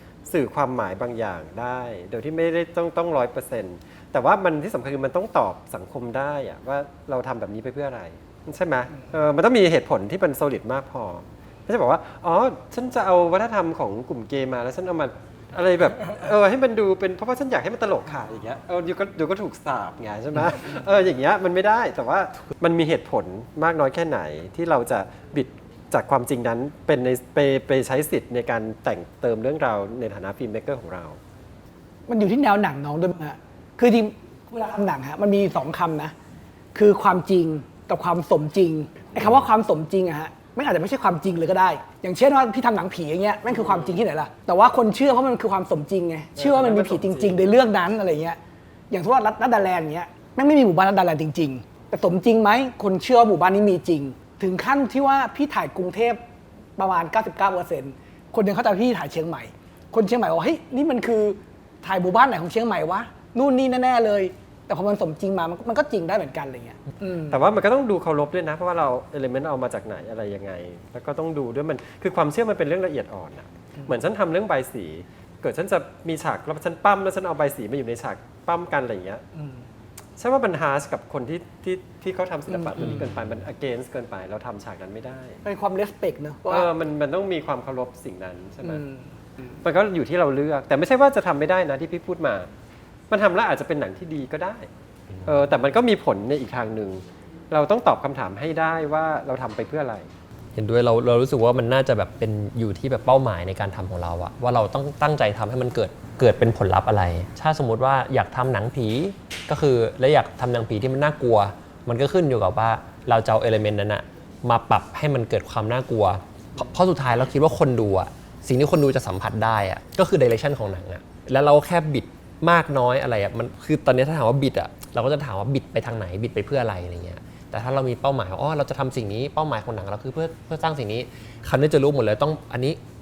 สื่อความหมายบางอย่างได้ โดยที่ไม่ได้ต้องต้องร้อยเปอร์เซ็นต์แต่ว่ามันที่สำคัญคือมันต้องตอบสังคมได้อะว่าเราทำแบบนี้ไปเพื่ออะไร ใช่ไหมเออมันต้องมีเหตุผลที่มัน solid มากพอ ไม่ใช่บอกว่า อ๋อ ฉันจะเอาวัฒนธรรมของกลุ่มเกย์มาแล้วฉันเอามาอะไรแบบเออให้มันดูเป็นเพราะว่าฉันอยากให้มันตลกค่ะอย่างเงี้ยเออเดี๋ยวก็เดี๋ยวก็ถูกสาบไงใช่ไหมเอออย่างเงี้ยมันไม่ได้แต่ว่ามันมีเหตุผลมากน้อยแค่ไหนที่เราจะบิดจากความจริงนั้นเป็นในไปไปใช้สิทธิ์ในการแต่งเติมเรื่องราวในฐานะฟิล์มเมกเกอร์ของเรา มันอยู่ที่แนวหนังน้องด้วยฮะคือจริงเวลาทำหนังฮะมันมีสองคำนะ คือความจริงกับความสมจริงไอ้คำว่าความสมจริงอะฮะ ไม่อาจจะไม่ใช่ความจริงเลยก็ได้ อย่างเช่นว่าพี่ทำหนังผีอย่างเงี้ยแม่งคือความจริงที่ไหนล่ะ แต่ว่าคนเชื่อเพราะมันคือความสมจริงไง เชื่อว่ามันมีผีจริง ๆ ในเรื่องนั้นอะไรเงี้ย อย่างที่ว่ารัฐรัฐดาแลนด์เงี้ยแม่งไม่มีหมู่บ้านรัฐดาแลนด์จริง ๆ แต่สมจริงไหมคนเชื่อว่าหมู่บ้านนี้มีจริง ถึงขั้นที่ว่าพี่ถ่ายกรุงเทพประมาณ 99%คนยังเข้าใจว่าพี่ถ่ายเชียงใหม่ คนเชียงใหม่บอกเฮ้ยนี่มันคือถ่ายหมู่บ้านไหนของเชียงใหม่วะนู่นนี่แน่ๆเลย แต่พอมันสมจริงมามันมันก็จริงได้เหมือนกันอะไรเงี้ยอืม แต่ว่ามันก็ต้องดูเคารพด้วยนะ เพราะว่าเราเอลิเมนต์เอามาจากไหนอะไรยังไง แล้วก็ต้องดูด้วยมันคือความเชื่อมันเป็นเรื่องละเอียดอ่อนอะเหมือนฉันทำเรื่องใบสี เกิดฉันจะมีฉากแล้วฉันปั้มแล้วฉันเอาใบสีมาอยู่ในฉากปั้มกันอะไรอย่างเงี้ยใช่ว่ามันฮาร์ชกับคนที่ที่ที่เขาทำศิลปะตัวนี้เกินไปมัน against เกินไปเราทำฉากนั้นไม่ได้เป็นความเลสเปกเนอะว่าเออมันมันต้องมีความเคารพสิ่งนั้นใช่ไหมอืมมันก็อยู่ที่เราเลือก แต่ไม่ใช่ว่าจะทำไม่ได้นะที่พี่พูดมา มันทำแล้วอาจจะเป็นหนังที่ดีก็ได้เออแต่มันก็มีผลในอีกทางหนึ่ง เราต้องตอบคำถามให้ได้ว่าเราทำไปเพื่ออะไร เห็นด้วยเราเรารู้สึกว่ามันน่าจะแบบเป็นอยู่ที่แบบเป้าหมายในการทำของเราอะว่าเราต้องตั้งใจทำให้มันเกิดเกิดเป็นผลลัพธ์อะไร ถ้าสมมุติว่าอยากทำหนังผีก็คือและอยากทำหนังผีที่มันน่ากลัว มันก็ขึ้นอยู่กับว่าเราจะเอาเอลเมนต์นั้นอะมาปรับให้มันเกิดความน่ากลัวเพราะเพราะสุดท้ายเราคิดว่าคนดูอะสิ่งที่คนดูจะสัมผัสได้อะก็คือดิเรกชันของหนังอะแล้วเราแค่บิด มากน้อยอะไรอะมันคือตอนนี้ถ้าถามว่าบิดอะเราก็จะถามว่าบิดไปทางไหนบิดไปเพื่ออะไรอะไรเงี้ยแต่ถ้าเรามีเป้าหมายอ๋อเราจะทำสิ่งนี้เป้าหมายของหนังเราคือเพื่อเพื่อสร้างสิ่งนี้เขาเนี่ยจะรู้หมดเลยต้องอันนี้